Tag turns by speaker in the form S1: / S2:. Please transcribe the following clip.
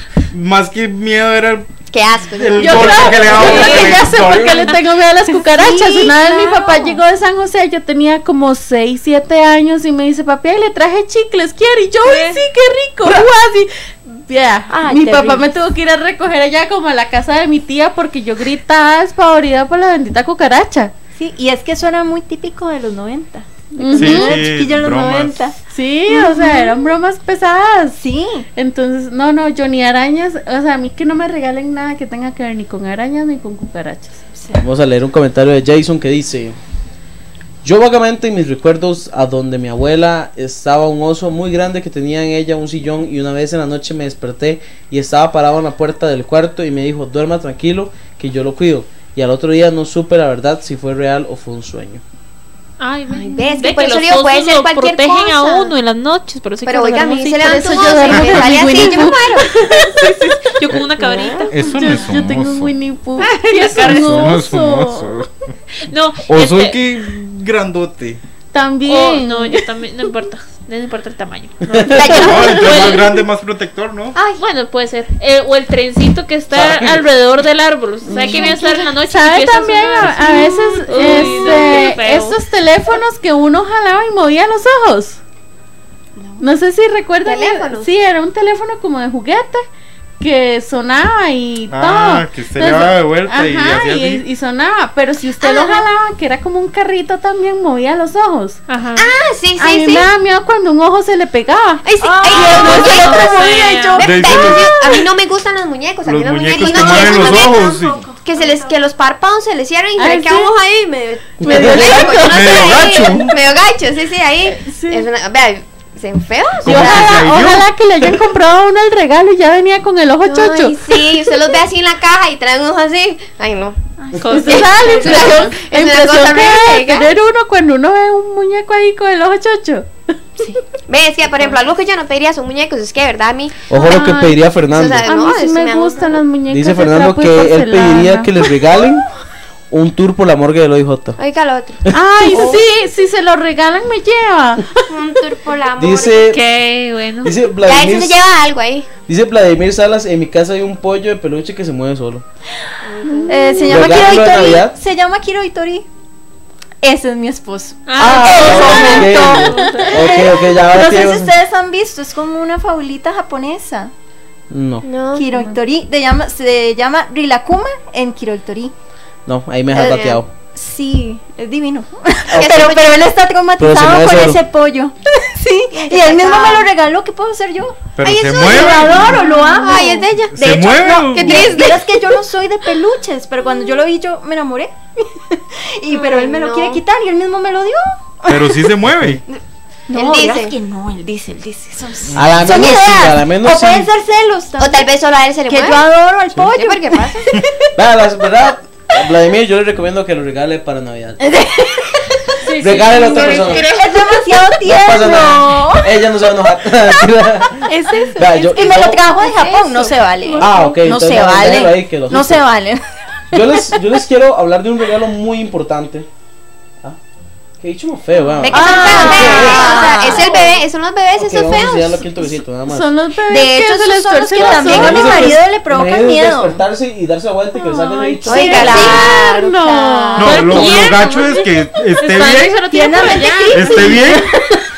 S1: más que miedo era
S2: Qué asco.
S1: El
S3: Yo creo,
S1: que le
S3: yo
S1: daba
S3: creo
S1: porque
S3: que
S1: le
S3: ya sé por qué le tengo miedo a las cucarachas.
S4: Sí,
S3: Una vez mi papá llegó de San José, yo tenía como 6, 7 años y me dice, papi, le traje chicles, ¿quiere? Y yo, sí, qué rico. Así. Ya,
S4: Ay,
S3: mi papá me tuvo que ir a recoger allá como a la casa de mi tía porque yo gritaba despavorida por la bendita cucaracha.
S4: Sí, y es que eso era muy típico de los 90.
S1: Sí,
S4: chiquilla en los
S1: bromas.
S4: 90.
S3: Sí, o sea, eran bromas pesadas.
S4: Sí.
S3: Entonces, no, no, yo ni arañas, o sea, a mí que no me regalen nada que tenga que ver ni con arañas ni con cucarachas.
S5: Vamos a leer un comentario de Jason que dice: Yo vagamente en mis recuerdos a donde mi abuela estaba un oso muy grande que tenía en ella un sillón y una vez en la noche me desperté y estaba parado en la puerta del cuarto y me dijo duerma tranquilo que yo lo cuido y al otro día no supe la verdad si fue real o fue un sueño.
S6: Ay, ve,
S2: ves,
S6: ve
S2: que por eso
S6: los
S2: digo, puede
S6: osos
S2: ser
S6: lo
S2: cualquier
S6: protegen a uno en las noches, pero sí
S2: Pero
S6: que
S2: oiga, a mí se levanta un
S6: yo
S2: y me sale así, yo me muero.
S6: Yo con una cabrita.
S1: Eso no
S3: yo,
S1: es un
S3: yo tengo un. Winnie Pooh.
S1: Eso no es un
S3: oso.
S1: oso.
S6: No,
S1: Oso
S6: este-
S1: que grandote.
S3: También.
S6: Oh, no, yo también, no importa. No importa el tamaño. No,
S1: No, entre más grande, más protector, ¿no?
S6: Ay, bueno, puede ser. Eh, o el trencito que está alrededor del árbol. ¿Sabe que viene a estar en la noche?
S3: ¿Sabe también a, veces
S6: Uy,
S3: este, estos teléfonos que uno jalaba y movía los ojos? No sé si recuerdan.
S2: ¿Teléfonos?
S3: Sí, era un teléfono como de juguete que sonaba y
S1: Ah,
S3: todo.
S1: que usted le daba de vuelta y
S3: ajá,
S1: hacía
S3: y,
S1: así.
S3: y sonaba. Pero si usted lo
S2: Ajá.
S3: jalaba, que era como un carrito también, movía los ojos.
S6: Ajá.
S2: Ah, sí,
S3: a mí
S2: sí, sí.
S3: me daba miedo cuando un ojo se le pegaba.
S2: Ay, sí. Ay,
S3: Ay,
S2: no, sí,
S3: otro
S6: no,
S3: movía y yo,
S1: De se
S2: sí, a mí no me gustan los muñecos, a mí
S1: Los
S2: los,
S1: muñecos
S2: no,
S1: mueven
S2: esos
S1: los
S2: muñecos
S1: ojos, sí.
S2: que se les que los párpados se les cierran y se
S3: Ay,
S2: le queda
S3: sí.
S2: un ojo ahí yo no sé,
S1: Medio
S2: ahí,
S1: gacho.
S2: medio gacho, sí, sí, ahí.
S3: Sí.
S2: Es una, vea, se.
S3: Y
S1: que se
S3: ojalá, ojalá que le hayan comprado uno el regalo y ya venía con el ojo chocho.
S2: Ay, sí, usted los ve así en la caja y traen un ojo así. Ay, no.
S3: Usted sabe la impresión,
S2: es una
S3: impresión
S2: cosa
S3: que tener uno cuando uno ve un muñeco ahí con el ojo chocho.
S2: Ve, es que, por ejemplo, algo que yo no pediría son muñecos, es que, de verdad, a mí.
S5: Ojo lo que pediría Fernando.
S2: o sea,
S3: A mí
S2: No,
S3: sí me
S2: me
S3: gustan las muñecas.
S5: Dice Fernando
S3: y
S5: que él pediría que les regalen un tour por la morgue del OIJ.
S2: Oiga, lo otro.
S3: Ay, sí, si se lo regalan me lleva.
S2: Un tour por la amor.
S5: Dice,
S6: Ok, bueno.
S5: dice
S2: Ya,
S5: Vladimir,
S2: se lleva algo ahí.
S5: dice Vladimir Salas, en mi casa hay un pollo de peluche que se mueve solo.
S4: Eh, se llama Kiro
S5: ¿Regalo de. Navidad?
S4: Se llama Kiro Hitori. Ese es mi esposo.
S6: Ah,
S5: ok, ok, ok, ya ahora
S4: No sé si ustedes han visto, es como una fabulita japonesa.
S5: No,
S2: No.
S4: Kiro Hitori, se llama, se llama Rilakuma en Kiro Hitori.
S5: No, ahí me has
S2: Eh,
S5: bateado.
S4: Sí, es divino. Pero, pero él está traumatizado con ese pollo. sí, y él mismo me lo regaló. ¿Qué puedo hacer yo?
S1: Pero
S2: Ay,
S1: se
S2: eso
S4: Lo adoro, lo amo.
S2: Ay, es de ella.
S1: ¿Se
S4: De hecho,
S1: mueve
S4: no, qué triste. Vieras que yo no soy de peluches, pero cuando yo lo vi yo me enamoré. y pero
S2: Ay,
S4: él me lo quiere quitar y él mismo me lo dio.
S1: Pero sí se mueve.
S4: No,
S2: dice.
S4: vieras que no, él dice, él dice. Son,
S5: A la
S4: son
S5: menos sí,
S4: ideas.
S5: a la menos
S4: o
S5: sí.
S4: pueden ser celos
S2: O tal vez solo a él se le
S4: que
S2: mueve.
S4: yo adoro al
S2: ¿Sí?
S4: pollo.
S2: ¿Por qué pasa?
S5: La verdad, Vladimir yo le recomiendo que lo regale para Navidad.
S6: sí,
S5: Regálelo a otra
S6: sí,
S5: persona.
S4: Es demasiado
S5: No
S4: tierno.
S5: nada. Ella no se va a enojar.
S4: es eso.
S5: Vea, yo-
S4: y me lo trajo de Japón, no se vale.
S5: Ah, ok,
S4: No
S5: entonces
S4: se vale.
S5: ahí, que lo
S4: no
S5: supe.
S4: se vale.
S5: Yo les, yo les quiero hablar de un regalo muy importante. Ah, que dicho más feo, ¿verdad?
S2: Ve que son
S4: Ah,
S2: feos, ve.
S4: ok.
S2: O sea, es el bebé, son los bebés
S5: Ok,
S2: esos
S5: vamos a enseñarlo
S2: feos.
S5: aquí el toquecito, nada más.
S3: Son los bebés
S4: De hecho,
S3: se
S4: son los que
S3: el
S4: también a mi marido le provocan miedo.
S5: despertarse y darse la vuelta y que le salgan ahí.
S4: Sí,
S2: Oiga,
S4: claro.
S3: No.
S1: No, lo, lo gacho es que esté
S6: Está
S1: bien.
S6: se.
S1: Esté bien.